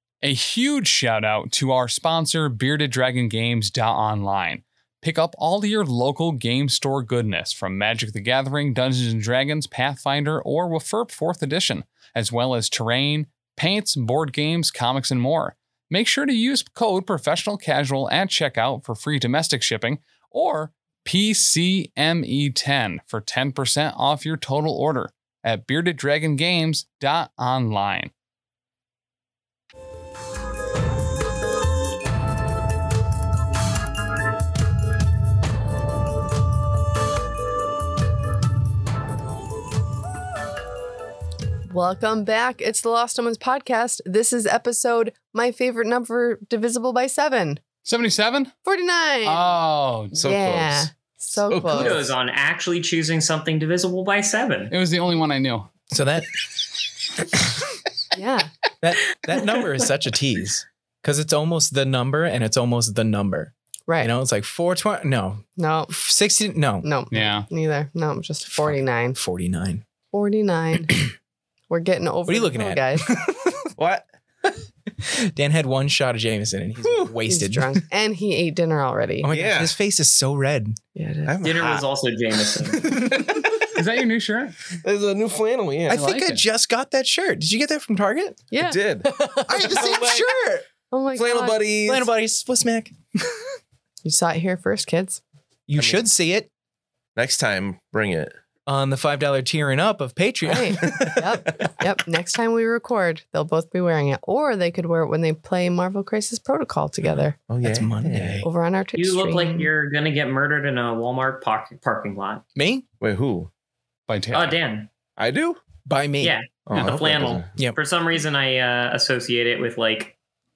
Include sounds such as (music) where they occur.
A huge shout out to our sponsor, Bearded Dragon Games Online. Pick up all your local game store goodness from Magic the Gathering, Dungeons and Dragons, Pathfinder, or Wafurp 4th Edition, as well as terrain, paints, board games, comics, and more. Make sure to use code professional casual at checkout for free domestic shipping or PCME10 E for 10% off your total order at beardeddragongames.online. Welcome back. It's the Lost Omens podcast. This is episode my favorite number divisible by 7. 77? 49. Ah, Oh, so yeah. close. So, So Uh, close. Kudos on actually choosing something divisible (laughs) by seven. It was the only one I knew. So that Yeah. that that number is such a tease because it's almost the number and it's almost the number. Right. You know, it's like 420. No, No. 60. No, No. (laughs) Yeah. Neither. No, just 49. 49. (clears throat) 49. We're getting over What are you the looking hill, at? guys. What? Dan had one shot of Jameson and he's He's wasted. (laughs) drunk. And he ate dinner already. Oh my Yeah. God, his face is so red. Yeah, it is. I'm Dinner hot. was also (laughs) Jameson. Is that your new shirt? There's a new flannel. Yeah, I, I, think like I it. just got that shirt. Did you get that from Target? yeah. (laughs) did. (laughs) I had the same shirt. Oh my flannel god. buddies. Flannel buddies, split smack. You saw it here first, kids. You I mean- should see it Next time, bring it. on the five dollar tier and up of Patreon. Right. yep. Yep. Next time we record, they'll both be wearing it. Or they could wear it when they play Marvel Crisis Protocol together Oh That's Monday. over on our Twitch You look like stream. you're gonna get murdered in a Walmart park- parking lot. (laughs) Me Wait, who? By Oh, Taylor. Dan. I do. by me. Yeah. Oh, The okay. flannel. For some reason, I uh, associate it with like